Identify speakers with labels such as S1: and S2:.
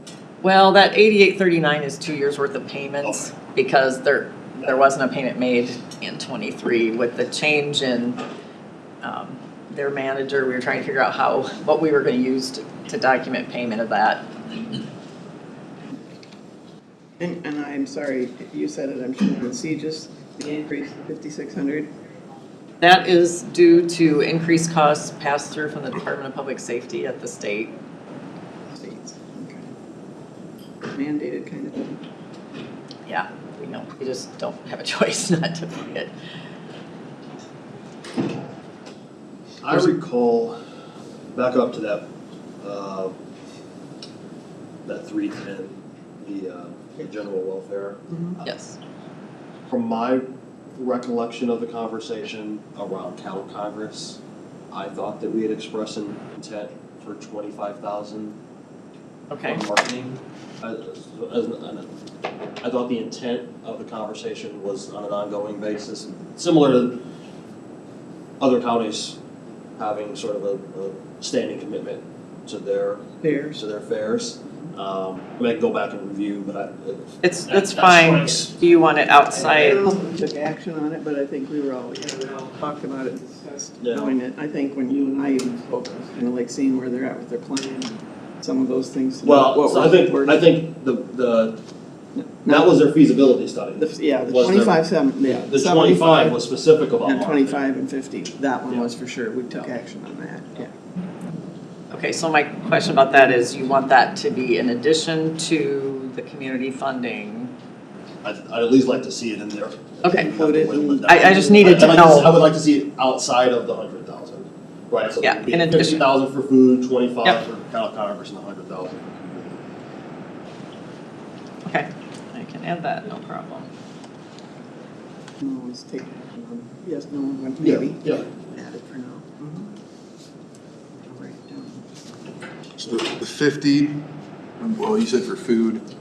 S1: Well, that eighty-eight thirty-nine is two years' worth of payments, because there, there wasn't a payment made in twenty-three with the change in, um, their manager, we were trying to figure out how, what we were gonna use to, to document payment of that.
S2: And, and I'm sorry, you said it, I'm sure, but see, just the increase to fifty-six hundred?
S1: That is due to increased costs passed through from the Department of Public Safety at the state.
S2: States, okay. Mandated kind of thing.
S1: Yeah, we know, we just don't have a choice not to pay it.
S3: I recall, back up to that, uh, that three ten, the, uh, the general welfare.
S1: Yes,
S3: From my recollection of the conversation around town congress, I thought that we had expressed an intent for twenty-five thousand
S1: okay.
S3: on marketing. I- as an- an- I thought the intent of the conversation was on an ongoing basis, similar to other counties having sort of a, a standing commitment to their,
S2: There's,
S3: to their fairs. Um, I mean, I can go back and review, but I,
S1: It's,
S3: That-
S1: it's
S3: that's what
S1: fine,
S3: it's-
S1: do you want it
S2: I
S1: outside?
S2: don't know if we took action on it, but I think we were all, yeah, we all talked about it, discussed
S3: Yeah.
S2: doing it. I think when you and I even spoke, kind of like seeing where they're at with their plan, and some of those things. what
S3: well, so I
S2: we're-
S3: think,
S2: we're-
S3: I think the, the, that
S2: not-
S3: was their feasibility study.
S2: the- Yeah, the
S3: was their-
S2: twenty-five, seven, yeah.
S3: The
S2: 75,
S3: twenty-five was specific about
S2: And
S3: marketing.
S2: twenty-five and fifty, that one
S3: Yeah.
S2: was for sure, we took
S3: Yeah.
S2: action on that, yeah.
S1: Okay, so my question about that is, you want that to be in addition to the community funding?
S3: I'd, I'd at least like to see it in there.
S1: Okay.
S2: Included in-
S1: I- I just needed to
S3: I'd like s-
S1: know.
S3: I would like to see it outside of the hundred thousand, right, so
S1: Yeah,
S3: it'd be
S1: in addition.
S3: fifty thousand for food, twenty-five
S1: Yep.
S3: for town congress, and a hundred thousand.
S1: Okay, I can add that, no problem.
S2: No, always take, um, yes, no one went, maybe.
S3: Yeah, Mm-hmm.
S2: Add it for now. I'll write it down.
S4: So the the fifty, well, you said for food,